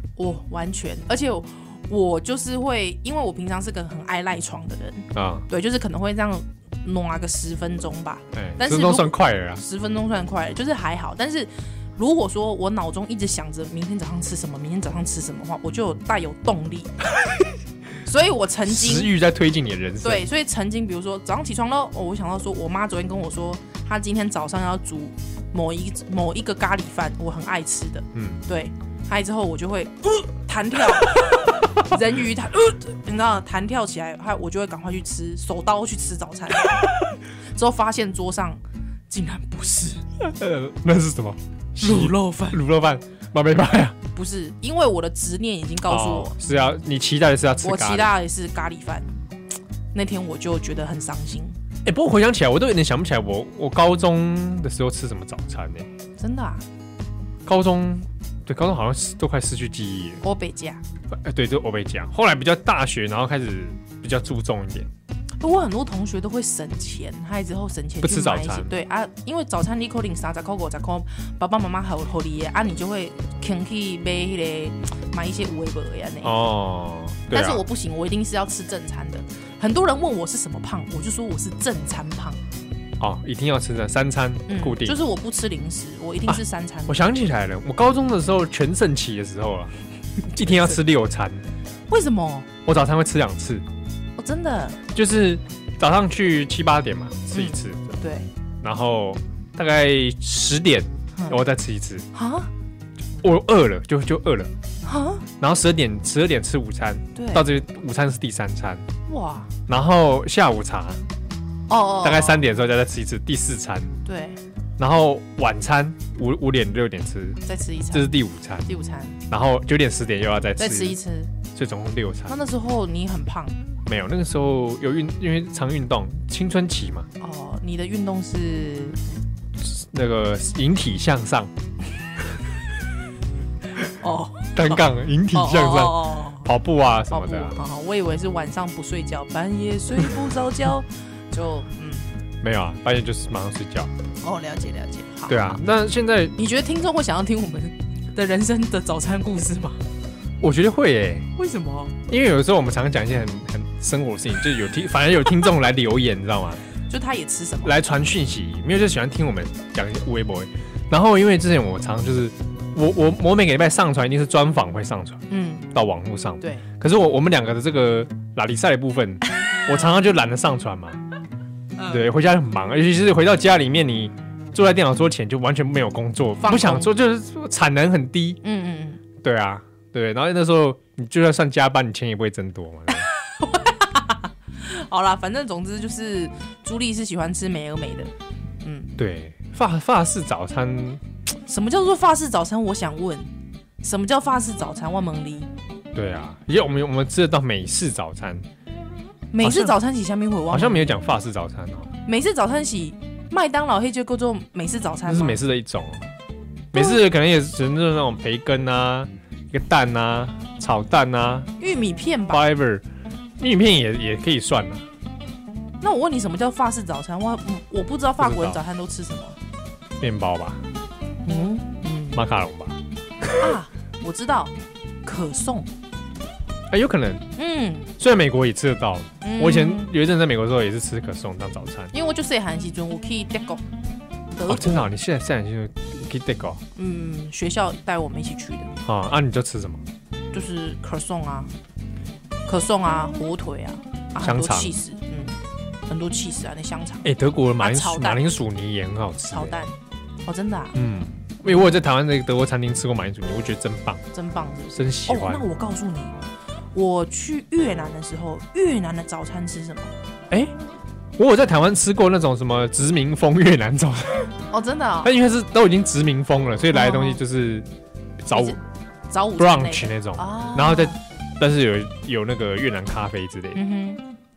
我完全，而且我我就是会，因为我平常是个很爱赖床的人，啊，对，就是可能会这样挪个十分钟吧，哎，但是这如都果算快了啊。十分钟算快，就是还好，但是。如果说我脑中一直想着明天早上吃什么，明天早上吃什么的话，我就有带有动力，所以我曾经食欲在推进你的人生。对，所以曾经比如说早上起床喽，哦，我想到说，我妈昨天跟我说，她今天早上要煮某一某一个咖喱饭，我很爱吃的，嗯，对，嗨之后我就会呃弹跳， 人鱼弹，呃你知道弹跳起来，嗨，我就会赶快去吃，手刀去吃 早餐，之后发现桌上竟然不是呃， 那是什么？卤肉饭，卤肉饭，妈没办呀。不是，因为我的执念已经告诉我，哦是啊，你期待的是要吃我咖期喱。待的是咖喱饭，那天我就觉得很伤心，哎、不过回想起来，我都有点想不起来我我高中的时候吃什么早餐呢、真的啊，高中对高中好像是都快失去记忆了。我北家。哎、对，就我被讲。后来比较大学，然后开始比较注重一点。我很多同学都会省钱，还之后省钱不去吃买早一些餐对啊，因为早餐你可能三十块、五十块，爸爸妈妈好好你的啊，你就会肯去买迄、个买一些微博呀那。哦，对但啊。是我不行，我一定是要吃正餐的。很多人问我是什么胖，我就说我是正餐胖，嗯哦，一定要吃的三餐固定。啊就是我不吃零食，我一定是三餐。我想起来了，我高中的时候全盛期的时候 啊，一天要吃六餐，为什么？我早餐会吃两次，我、真的就是早上去七八点嘛吃一次，对然后大概十点嗯我再吃一次，啊我饿了就就饿了，啊然后十二点十二点吃午餐，对到这边午餐是第三餐，哇然后下午茶哦哦大概三点点的时候再再吃一次第四餐，对，然后晚餐五五点六点吃，再吃一这餐是第五餐，第五餐然后九点十点又要再再吃吃一，次。所以总共六餐那。那时候你很胖没有，那个时候有运，因为常运动，青春期嘛，哦，你的运动是那个引体向上，哦，单杠，引体哦向上，哦哦哦跑步啊什跑么步的啊、好好，我以为是晚上不睡觉，半夜睡不着觉，就 嗯，没有啊，半夜就是马上睡觉。哦，了解了解，好对啊，，那现在你觉得听众会想要听我们的人生的早餐故事吗？我觉得会诶、为什么？因为有时候我们常常讲一些很很生活的事情，就有听，反而有听众来留言，你知道吗？ 就他也吃什么？来传讯息，没有就喜欢听我们讲一些微博。然后因为之前我常就是我我我每个礼拜上传一定是专访会上传嗯，到网络上，对，可是我我们两个的这个拉力赛的部 分，我常常就懒得上传嘛。嗯对，，回家很忙，尤其是回到家里面，你坐在电脑桌前就完全没有工作，放空不想做，就是产能很低。嗯嗯对啊，对，然后那时候你就算算加班，你钱也不会增多 嘛。对吧嗯，好啦，反正总之就是朱莉是喜欢吃美而美的。嗯，对，法法式早餐，什么叫做法式早餐？我想问，什么叫法式早餐？万蒙梨，对啊，也我们我们吃得到美式早餐，美式好像早餐起下面会忘，好像没有讲法式早餐哦，美式早餐洗麦当劳黑就叫做美式早餐这吗，是美式的一种哦。美式可能也只能是那种培根啊，一个蛋啊，炒蛋啊玉米片吧？ ，fiber，玉米片也也可以算啊。那我问你，什么叫法式早餐？我我不知道法国人不知道早餐都吃什么。面包吧，嗯嗯马卡龙吧，啊，我知道，可颂。哎，有可能。嗯，虽然美国也吃得到，嗯我以前有一阵在美国的时候也是吃可颂当早餐。因为我就是韩时阵，我去德国，德哦，国，真的、哦，你现在现在就可以代购嗯，学校带我们一起去的，啊啊！你就吃什么？就是 c r o s s a n 啊 c r o s s a n 啊，火腿啊，啊，很香多肠 cheese，嗯，很多 cheese 啊，那香肠，哎、德国的马铃啊炒薯、蛋马铃薯泥也很好吃、炒哎蛋，哦，真的啊，嗯，因为我有在台湾那个德国餐厅吃过马铃薯泥，我觉得真棒，真棒，是不是？真喜哦，欢那。我告诉你，我去越南的时候，越南的早餐吃什么？哎、我有在台湾吃过那种什么殖民风越南早餐，哦，真的、哦但，因为是都已经殖民风了，所以来的东西哦就是早午就是早午餐类 brunch 那种，啊，然后再但是有有那个越南咖啡之类的，嗯哼，